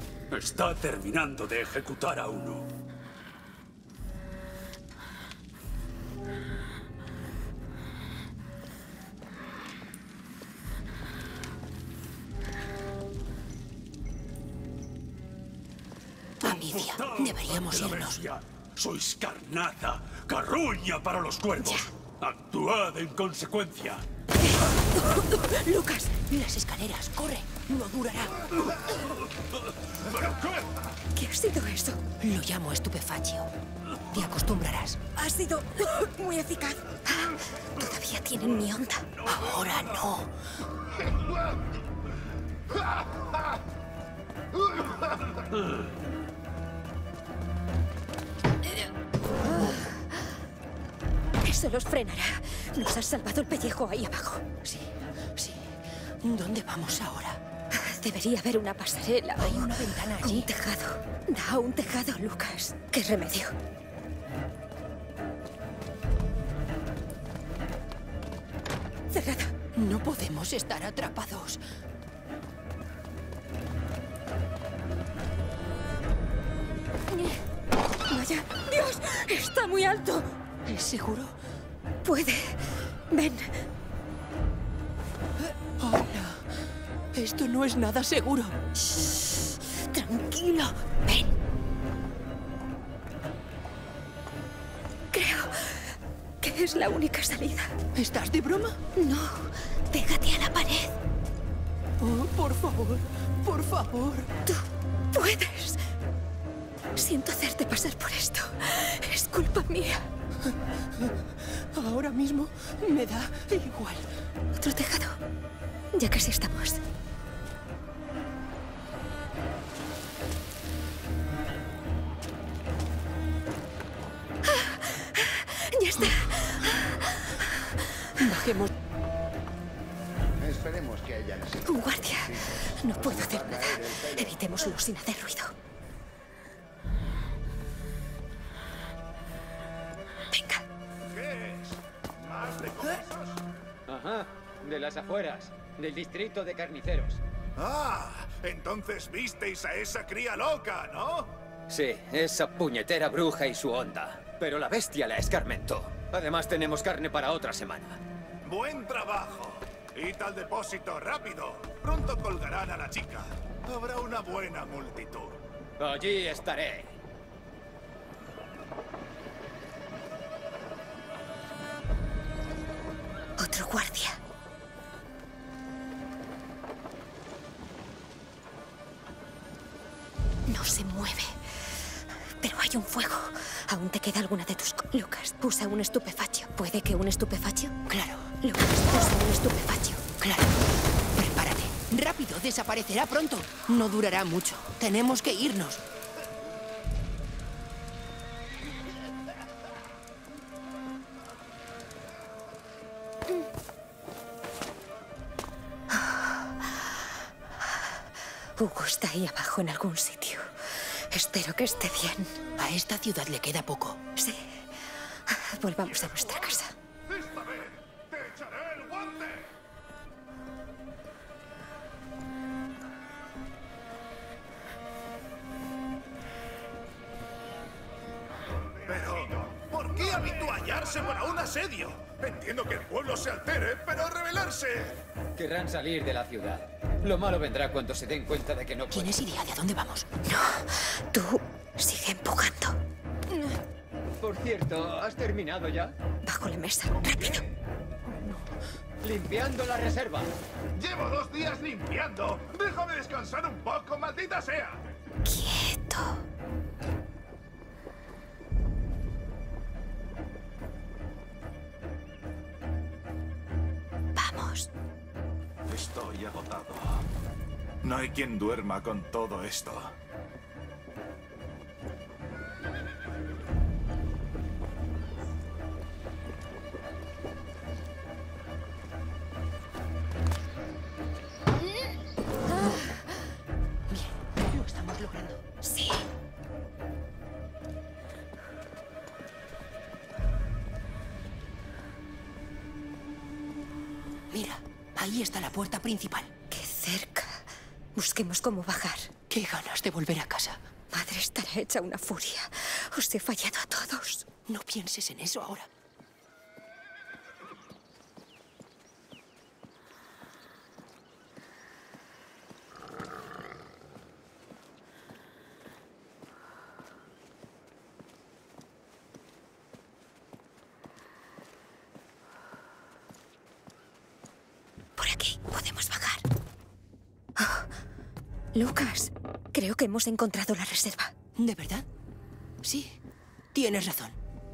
Está terminando de ejecutar a uno. Amicia, deberíamos irnos. Sois carnaza, carruña para los cuervos. Actuad en consecuencia. Lucas, las escaleras, corre. No durará. ¿Pero qué? ¿Qué ha sido eso? Lo llamo estupefaccio. Te acostumbrarás. Ha sido muy eficaz. Ah, Todavía tienen mi onda. Ahora no. Eso los frenará. Nos has salvado el pellejo ahí abajo. Sí, sí. ¿Dónde vamos ahora? Debería haber una pasarela. Hay una ventana allí. Un tejado. Da un tejado, Lucas. ¿Qué remedio? Cerrada. No podemos estar atrapados. Vaya. ¡Dios! Está muy alto. ¿Es seguro? Puede. Ven. Hola. Esto no es nada seguro. Tranquilo. Ven. Creo que es la única salida. ¿Estás de broma? No. Pégate a la pared. Oh, por favor, por favor. Tú puedes. Siento hacerte pasar por esto. Es culpa mía. Ahora mismo me da igual. Otro tejado. Ya casi estamos. Ah, Ya está. Bajemos. Esperemos que haya Un guardia. No puedo hacer nada. Evitémoslo sin hacer ruido. De las afueras, del distrito de carniceros. Ah, entonces visteis a esa cría loca, ¿no? Sí, esa puñetera bruja y su onda. Pero la bestia la escarmentó. Además tenemos carne para otra semana. Buen trabajo. Id al depósito rápido. Pronto colgarán a la chica. Habrá una buena multitud. Allí estaré. Otro guardia. No se mueve. Pero hay un fuego. Aún te queda alguna de tus... Lucas, usa un estupefacio. ¿Puede que un estupefacio? Claro, Lucas, usa un estupefacio. claro. Prepárate. Rápido, desaparecerá pronto. No durará mucho. Tenemos que irnos. Hugo está ahí abajo en algún sitio. Espero que esté bien. A esta ciudad le queda poco. Sí. Volvamos a nuestra casa. ¡Esta vez te echaré el guante! Pero, ¿por qué habituallarse para un asedio? Entiendo que el pueblo se altere, pero rebelarse... Querrán salir de la ciudad. Lo malo vendrá cuando se den cuenta de que no pueden. ¿Tienes idea de a dónde vamos? No, tú sigue empujando. Por cierto, ¿has terminado ya? Bajo la mesa. Rápido. Limpiando la reserva. Llevo dos días limpiando. Déjame descansar un poco, maldita sea. Estoy agotado. No hay quien duerma con todo esto. Cómo bajar. Qué ganas de volver a casa. Madre estará hecha una furia. Os he fallado a todos. No pienses en eso ahora. Por aquí podemos bajar. Ah, Lucas, creo que hemos encontrado la reserva. ¿De verdad? Sí, tienes razón.